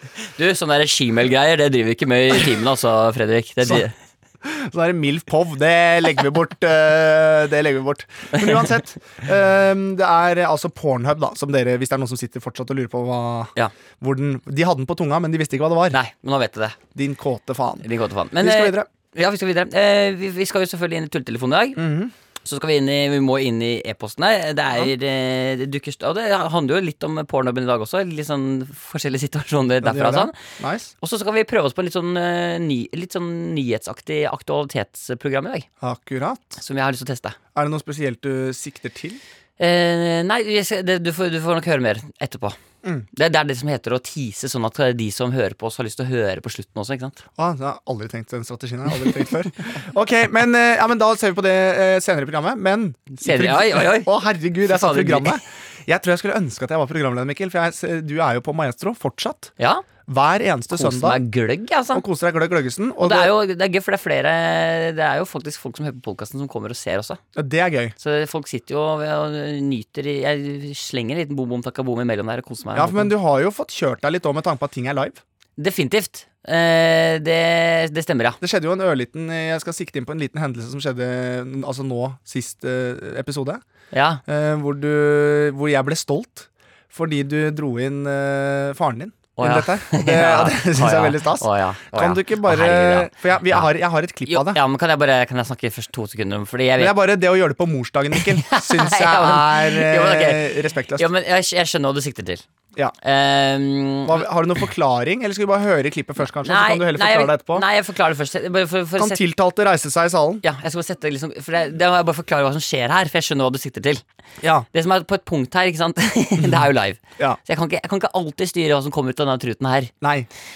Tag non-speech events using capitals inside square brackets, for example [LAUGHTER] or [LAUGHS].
Du, sånn derre shemale-greier, det driver vi ikke med i timen, altså, Fredrik. Det, Sånn. dri- Så da er det Milf Pov. Det legger vi bort. eh, det legger vi bort. Men uansett, eh, det er eh, altså Pornhub, da, som dere, hvis det er noen som sitter fortsatt og lurer på hva Ja. hvor den, De hadde den på tunga, men de visste ikke hva det var. Nei, men nå vet du det. Din kåte faen. Din gode faen. Men, Vi skal eh, videre. Ja, vi skal videre. Eh, vi, vi skal jo selvfølgelig inn i tulletelefonen i dag. Mhm. Så skal vi inn i Vi må inn i e-posten her. Det er eh, det dukker st- Og det handler jo litt om pornoben i dag også. Litt sånn forskjellige [LAUGHS] situasjoner derfra og Gjør sånn. det. Nice. Og så skal vi prøve oss på en litt sånn, eh, ny, litt sånn nyhetsaktig aktualitetsprogram i dag. Akkurat. Som jeg har lyst til å teste. Er det noe spesielt du sikter til? Eh, nei, jeg skal, det, du, får, du får nok høre mer etterpå. Mm. Det, det er det som heter å tease, sånn at de som hører på oss, har lyst til å høre på slutten også. ikke sant? Ah, jeg har aldri tenkt den strategien. her, aldri tenkt før [LAUGHS] Ok, men, eh, ja, men Da ser vi på det eh, senere i programmet. Men Senere, oi, oi, oi. Å, herregud, jeg Sa sa du- programmet. Jeg tror jeg skulle ønske at jeg var programleder, Mikkel. For jeg, s- du er jo på Maestro fortsatt. Ja. Hver eneste Kose søndag. meg gløgg, altså. Og koser deg gløgg gløggesen. Og Det er jo det er gøy, for det er flere Det er jo faktisk folk som hører på podkasten, som kommer og ser også. ja, det er gøy. Så folk sitter jo og og nyter i- Jeg slenger en liten bom-bom takabom imellom der og koser meg. Ja, for, Men du har jo fått kjørt deg litt òg med tanke på at ting er live. Definitivt. Eh, det, det stemmer, ja. Det skjedde jo en ørliten eh, Jeg skal sikte inn på en liten hendelse som skjedde Altså nå, sist eh, episode. ja. eh, hvor, du, hvor jeg ble stolt fordi du dro inn eh, faren din. Å, inn ja. [LAUGHS] dette. her. Og det, og det syns jeg er veldig stas. Å, ja. Å, ja. Kan du ikke bare Å, herregud, ja. For jeg, vi Ja. har, jeg har et klipp Jo, av det. ja, men kan jeg bare Kan jeg snakke først to sekunder om Fordi jeg Men det vet er bare det å gjøre det på [LAUGHS] morsdagen, Mikkel, syns jeg Ja, er men- Jo, men ok. eh, respektløst. Ja, men jeg, jeg skjønner hva du sikter til. Ja. Ehm, Hva, har du noen forklaring, eller skal vi bare høre klippet først, kanskje? så kan du heller nei, jeg, forklare deg etterpå. Nei, jeg forklarer det først. Bare for, for å Kan sette- tiltalte reise seg i salen? ja, jeg skal bare sette liksom For det, det må jeg bare forklare hva som skjer her, for jeg skjønner hva du sikter til. Ja. Det som er på et punkt her, ikke sant [LAUGHS] Det er jo live. Ja. Så jeg kan, ikke, jeg kan ikke alltid styre hva som kommer ut av denne truten her. Nei,